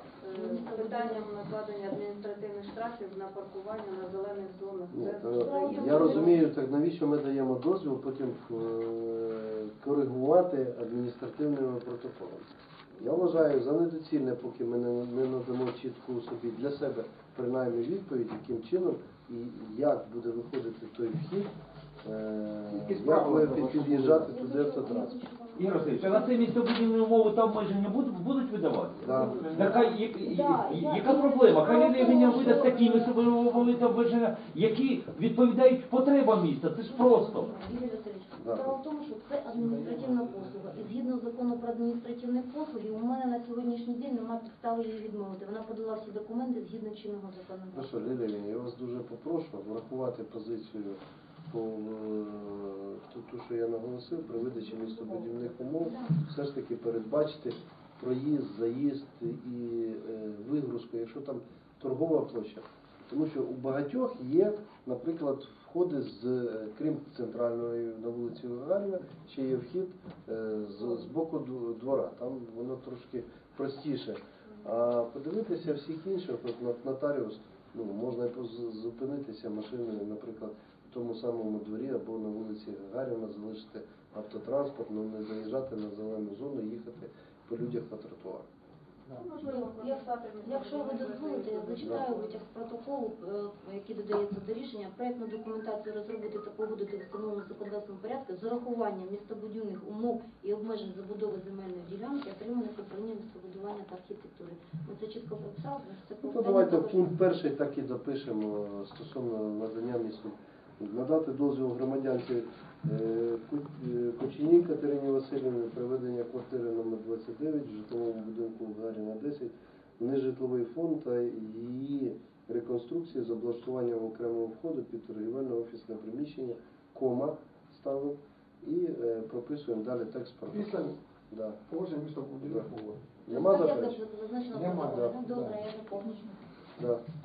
питанням накладення адміністративних штрафів на паркування на зелених зонах. Ні, Це то я розумію, так навіщо ми даємо дозвіл потім е, коригувати адміністративними протоколами. Я вважаю за недоцільне, поки ми не, не надамо чітку собі для себе принаймні відповідь, яким чином і як буде виходити той вхід, е, як буде під- під'їжджати туди автотранспорт. Ігор Васильович, а на це містобудівні умови там майже не будуть, будуть видавати? Да. Така, я- я- я- яка проблема? Мені що- видасть такі містобудівні обмеження, які відповідають потребам міста. Це ж просто. Васильович, Да. Справа в тому, що це адміністративна послуга. І згідно закону про адміністративні послуги, у мене на сьогоднішній день немає підстави її відмовити. Вона подала всі документи згідно чинного Ну що, Лілія, Євгенівна, я вас дуже попрошу врахувати позицію по е, ту, що я наголосив, при видачі містобудівних умов, все ж таки передбачити проїзд, заїзд і е, вигрузку, якщо там торгова площа. Тому що у багатьох є, наприклад, входи з е, крім центральної на вулиці Гагаріна, ще є вхід е, з, з боку двора. Там воно трошки простіше. А подивитися всіх інших, от нотаріус, ну можна зупинитися машиною, наприклад, в тому самому дворі або на вулиці Гагаріна, залишити автотранспорт, ну не заїжджати на зелену зону, їхати по людях по тротуару. Да. можливо Як- Якщо ви дозволите, я зачитаю витяг з протоколу, е, який додається до рішення, проєктну документацію розробити та погодити в встановленому законодавством порядку з урахуванням містобудівних умов і обмежень забудови земельної ділянки, отриманих управлінням містобудування та архітектури. Ми це чітко прописали, тому що це Ну, то давайте пункт перший так і допишемо е, стосовно надання місту. Надати дозвіл громадянці е, Ку- е, Катерині Васильівні приведення квартири номер 29 в житловому будинку Гаріна 10 в нежитловий фонд та її реконструкції з облаштуванням окремого входу під торгівельне офісне приміщення, кома ставимо і е, прописуємо далі текст Після протоколу. Да. погодження містобудівних умов. Нема заперечень? Нема, да, Ну, Добре, да. я заповню. Да.